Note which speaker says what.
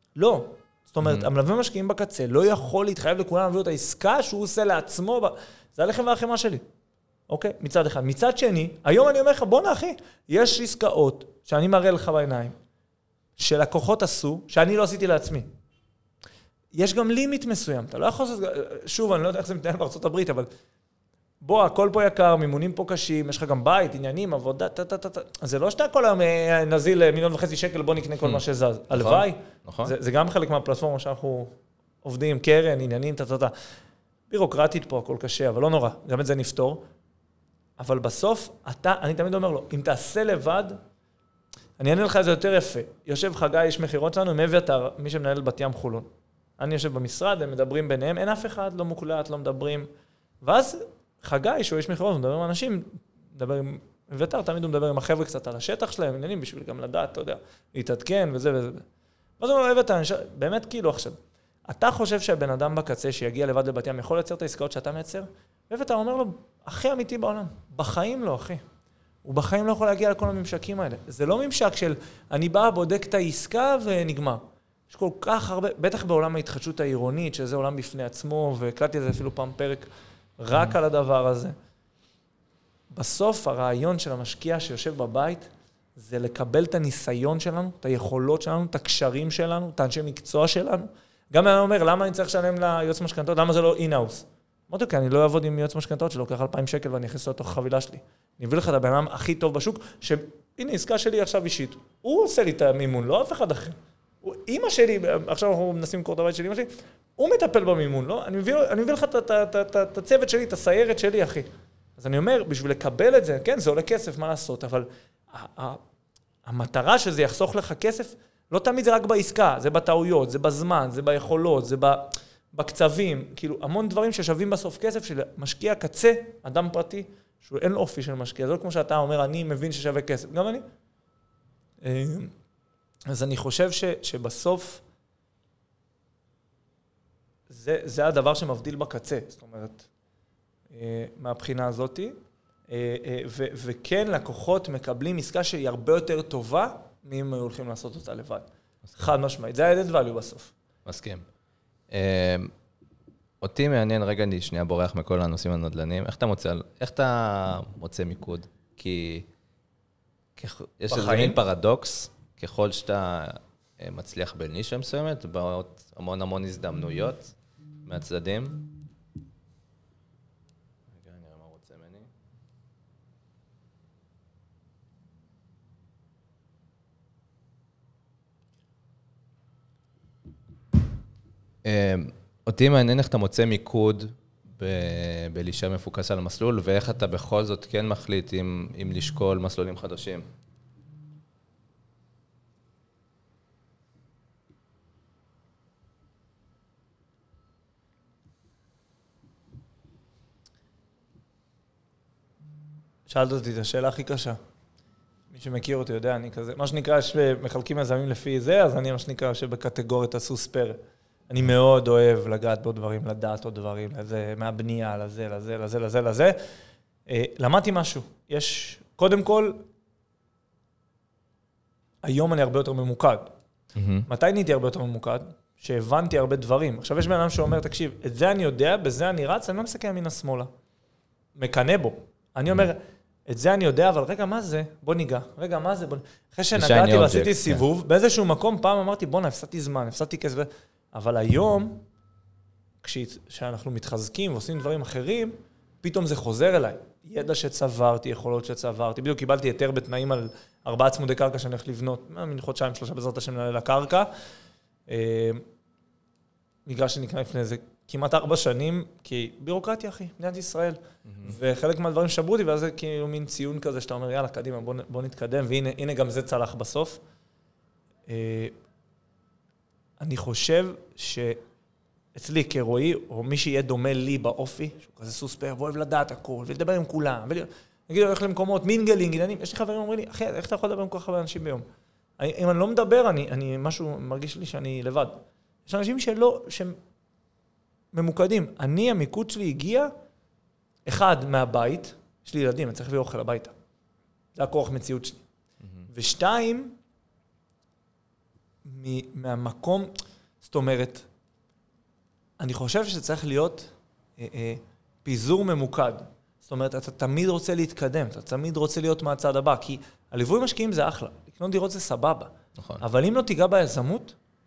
Speaker 1: לא. זאת אומרת, mm-hmm. המלווה משקיעים בקצה לא יכול להתחייב לכולם להביא את העסקה שהוא עושה לעצמו, ב... זה הלחם והחמאה שלי. אוקיי? מצד אחד. מצד שני, היום אני אומר לך, בואנה אחי, יש עסקאות שאני מראה לך בעיניים, שלקוחות עשו, שאני לא עשיתי לעצמי. יש גם לימיט מסוים, אתה לא יכול לעשות, שוב, אני לא יודע איך זה מתנהל בארצות הברית, אבל בוא, הכל פה יקר, מימונים פה קשים, יש לך גם בית, עניינים, עבודה, טה טה טה טה. זה לא שאתה כל היום אה, נזיל מיליון וחצי שקל, בוא נקנה כל mm. מה שזז. נכון, הלוואי. נכון. זה גם חלק מהפלטפורמה שאנחנו עובדים, קרן, עניינים, טה טה טה. בירוקרטית פה הכל קשה, אבל לא נורא, גם את זה נפתור. אבל בסוף, אתה, אני תמיד אומר לו, אם תעשה לבד, אני אענה לך את זה יותר יפה. יושב חגי, איש מכירות שלנו, עם אביתר, מי שמנהל בת ים חולון. אני יושב במשרד, הם מדברים ביניהם, אין אף אחד, לא מוקלט, לא מדברים. ואז חגי, שהוא איש מכירות, הוא מדבר עם אנשים, מדבר עם אביתר, תמיד הוא מדבר עם החבר'ה קצת על השטח שלהם, עניינים, בשביל גם לדעת, אתה יודע, להתעדכן וזה וזה. ואז הוא אומר, אביתר, באמת כאילו עכשיו, אתה חושב שהבן אדם בקצה שיגיע לבד לבת ים יכול לייצר את העסקאות שאתה מייצר? ואביתר אומר לו, הכי אמיתי בעולם, בחיים לא, אחי. הוא בחיים לא יכול להגיע לכל הממשקים האלה. זה לא ממשק של אני בא, בודק את העסקה ונגמר. יש כל כך הרבה, בטח בעולם ההתחדשות העירונית, שזה עולם בפני עצמו, והקלטתי על זה אפילו פעם פרק רק על הדבר הזה. בסוף הרעיון של המשקיע שיושב בבית זה לקבל את הניסיון שלנו, את היכולות שלנו, את הקשרים שלנו, את האנשי מקצוע שלנו. גם אני אומר, למה אני צריך לשלם ליועץ משכנתאות? למה זה לא אינהאוס? אמרתי, כי אני לא אעבוד עם יועץ משכנתאות שלוקח 2,000 שקל ואני אכניס אותו לתוך החבילה שלי. אני אביא לך את הבן אדם הכי טוב בשוק, שהנה, עסקה שלי עכשיו אישית. הוא עושה לי את המימון, לא אף אחד אחר. אימא שלי, עכשיו אנחנו מנסים למכור את הבית של אימא שלי, הוא מטפל במימון, לא? אני מביא, אני מביא לך את- הצוות שלי, את הסיירת שלי, אחי. אז אני אומר, בשביל לקבל את זה, כן, זה עולה כסף, מה לעשות, אבל המטרה שזה יחסוך לך כסף, לא תמיד זה רק בעסקה, זה בטעויות, זה בזמן, זה ביכולות, זה. בקצבים, כאילו המון דברים ששווים בסוף כסף של משקיע קצה, אדם פרטי, שהוא אין לו אופי של משקיע, זה לא כמו שאתה אומר, אני מבין ששווה כסף, גם אני. אה, אז אני חושב ש, שבסוף זה, זה הדבר שמבדיל בקצה, זאת אומרת, אה, מהבחינה הזאתי. אה, אה, ו- וכן, לקוחות מקבלים עסקה שהיא הרבה יותר טובה מאם היו הולכים לעשות אותה לבד. חד משמעית, זה ה-added value בסוף.
Speaker 2: מסכים. אותי מעניין, רגע, אני שנייה בורח מכל הנושאים הנדל"ניים, איך אתה מוצא, איך אתה מוצא מיקוד? כי יש איזה? מין פרדוקס, ככל שאתה מצליח בנישה מסוימת, באות המון המון הזדמנויות מהצדדים. רגע, נראה מה רוצה ממני. אה, אותי מעניין איך אתה מוצא מיקוד ב- בלהישאר מפוקס על המסלול, ואיך אתה בכל זאת כן מחליט אם, אם לשקול מסלולים חדשים.
Speaker 1: שאלת אותי את השאלה הכי קשה. מי שמכיר אותי יודע, אני כזה, מה שנקרא, יש, מחלקים יזמים לפי זה, אז אני מה שנקרא יושב בקטגוריית הסוס פרא. אני מאוד אוהב לגעת בעוד דברים, לדעת עוד דברים, לזה, מהבנייה, לזה, לזה, לזה, לזה, לזה. אה, למדתי משהו. יש, קודם כל, היום אני הרבה יותר ממוקד. מתי נהייתי הרבה יותר ממוקד? שהבנתי הרבה דברים. עכשיו, יש בן אדם שאומר, תקשיב, את זה אני יודע, בזה אני רץ, אני לא מסתכל ימינה-שמאלה. מקנא בו. אני אומר, את זה אני יודע, אבל רגע, מה זה? בוא ניגע. רגע, מה זה? בוא... אחרי שנגעתי ועשיתי. סיבוב, באיזשהו מקום פעם אמרתי, בואנה, הפסדתי זמן, הפסדתי כסף. אבל היום, כשאנחנו מתחזקים ועושים דברים אחרים, פתאום זה חוזר אליי. ידע שצברתי, יכולות שצברתי. בדיוק קיבלתי היתר בתנאים על ארבעה צמודי קרקע שאני הולך לבנות, מה, מין חודשיים, שלושה בעזרת השם לקרקע. אה, מגרש שנקנה לפני איזה כמעט ארבע שנים, כי בירוקרטיה, אחי, מדינת ישראל. וחלק מהדברים שברו אותי, ואז זה כאילו מין ציון כזה, שאתה אומר, יאללה, קדימה, בוא, בוא נתקדם, והנה הנה גם זה צלח בסוף. אה, אני חושב שאצלי כרועי, או מי שיהיה דומה לי באופי, שהוא כזה סוס פר, ואוהב לדעת הכל, ולדבר עם כולם, ונגיד, הולך למקומות, מינגלינג, עניינים, יש לי חברים אומרים לי, אחי, איך אתה יכול לדבר עם כל כך הרבה אנשים ביום? אני, אם אני לא מדבר, אני, אני משהו, מרגיש לי שאני לבד. יש אנשים שלא, שהם ממוקדים. אני, המיקוד שלי הגיע, אחד, מהבית, יש לי ילדים, אני צריך להביא אוכל הביתה. זה הכוח מציאות שלי. ושתיים, מ- מהמקום, זאת אומרת, אני חושב שצריך להיות אה, אה, פיזור ממוקד. זאת אומרת, אתה תמיד רוצה להתקדם, אתה תמיד רוצה להיות מהצד הבא, כי הליווי משקיעים זה אחלה, לקנות דירות זה סבבה.
Speaker 2: נכון.
Speaker 1: אבל אם לא תיגע ביזמות,